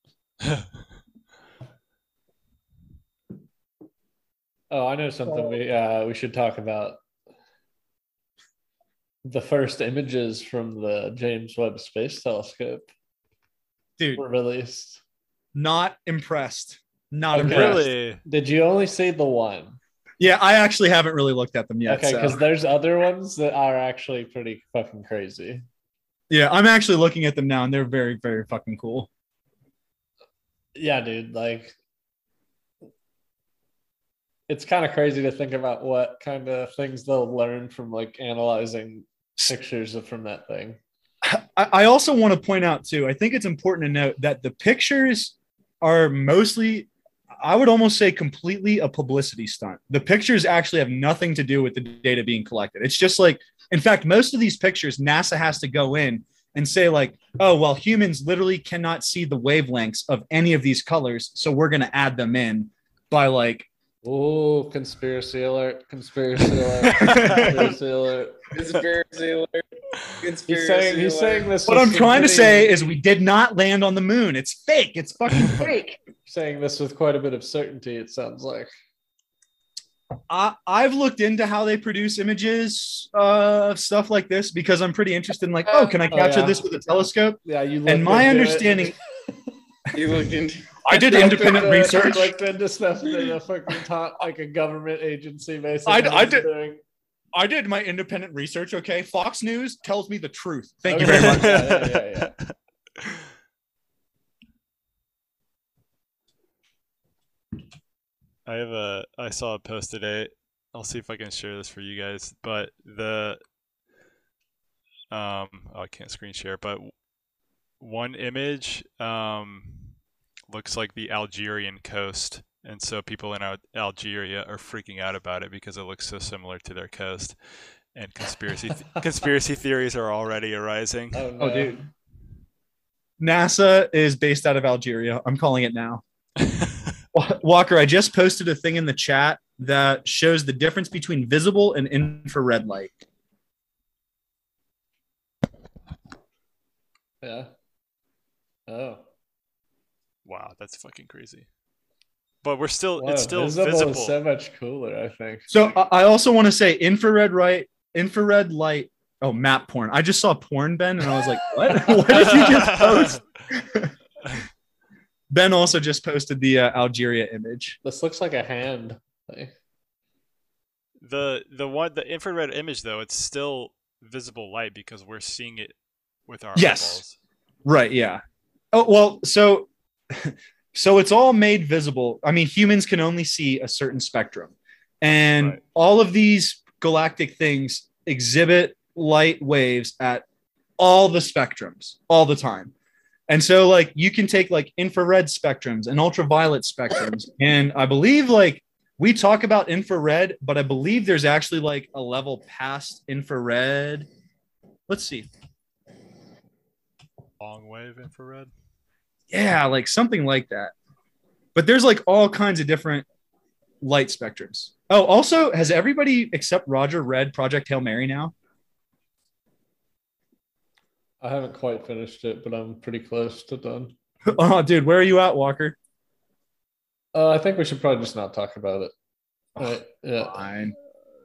Oh, I know something we uh, we should talk about. The first images from the James Webb Space Telescope Dude, were released. not impressed. Not Okay. impressed. Really? Did you only see the one? Yeah, I actually haven't really looked at them yet. okay, so- because there's other ones that are actually pretty fucking crazy. Yeah, I'm actually looking at them now, and they're very, very fucking cool. Yeah, dude, like it's kind of crazy to think about what kind of things they'll learn from like analyzing pictures of from that thing. I, I also want to point out too. I think it's important to note that the pictures are mostly, I would almost say, completely a publicity stunt. The pictures actually have nothing to do with the data being collected. It's just like, in fact, most of these pictures, NASA has to go in and say like, oh well, humans literally cannot see the wavelengths of any of these colors, so we're going to add them in by like Oh, conspiracy alert, conspiracy alert, conspiracy alert. Conspiracy alert. He's Conspiracy saying he's alert. saying this What with I'm trying to pretty- say is we did not land on the moon. It's fake. It's fucking fake. saying this with quite a bit of certainty, it sounds like. I, I've looked into how they produce images uh, of stuff like this because I'm pretty interested in like, oh, can I Oh, capture yeah. this with a telescope? Yeah, you looked And my into it. understanding, You looked into I did Looked independent into- research. Looked into stuff that a fucking top, like a government agency basically. I- I was did- doing. I did my independent research. Okay, Fox News tells me the truth. Thank you Okay. very much. Yeah, yeah, yeah, I have a I saw a post today. I'll see if I can share this for you guys. But the um oh, I can't screen share, but w- one image um looks like the Algerian coast. And so people in Al- Algeria are freaking out about it because it looks so similar to their coast. And conspiracy th- conspiracy theories are already arising. Oh, Oh, no. dude. NASA is based out of Algeria. I'm calling it now. Wa- Walker, I just posted a thing in the chat that shows the difference between visible and infrared light. Yeah. Oh. Wow, that's fucking crazy. But we're still Wow, it's still visible, visible. is so much cooler, I think. So uh, I I also want to say infrared light, infrared light. Oh, map porn. I just saw porn, Ben, and I was like, what? what did you just post? Ben also just posted the uh, Algeria image. This looks like a hand. Like, the the one the infrared image though, it's still visible light because we're seeing it with our Yes. eyeballs. Right. Yeah. Oh well. So, so it's all made visible. I mean, humans can only see a certain spectrum, and Right. all of these galactic things exhibit light waves at all the spectrums all the time. And so like you can take like infrared spectrums and ultraviolet spectrums and I believe like we talk about infrared but I believe there's actually like a level past infrared. Let's see. Long wave infrared. Yeah, like something like that. But there's like all kinds of different light spectrums. Oh, also, has everybody except Roger read Project Hail Mary now? I haven't quite finished it, but I'm pretty close to done. oh, dude, where are you at, Walker? Uh, I think we should probably just not talk about it. Uh, yeah. Fine.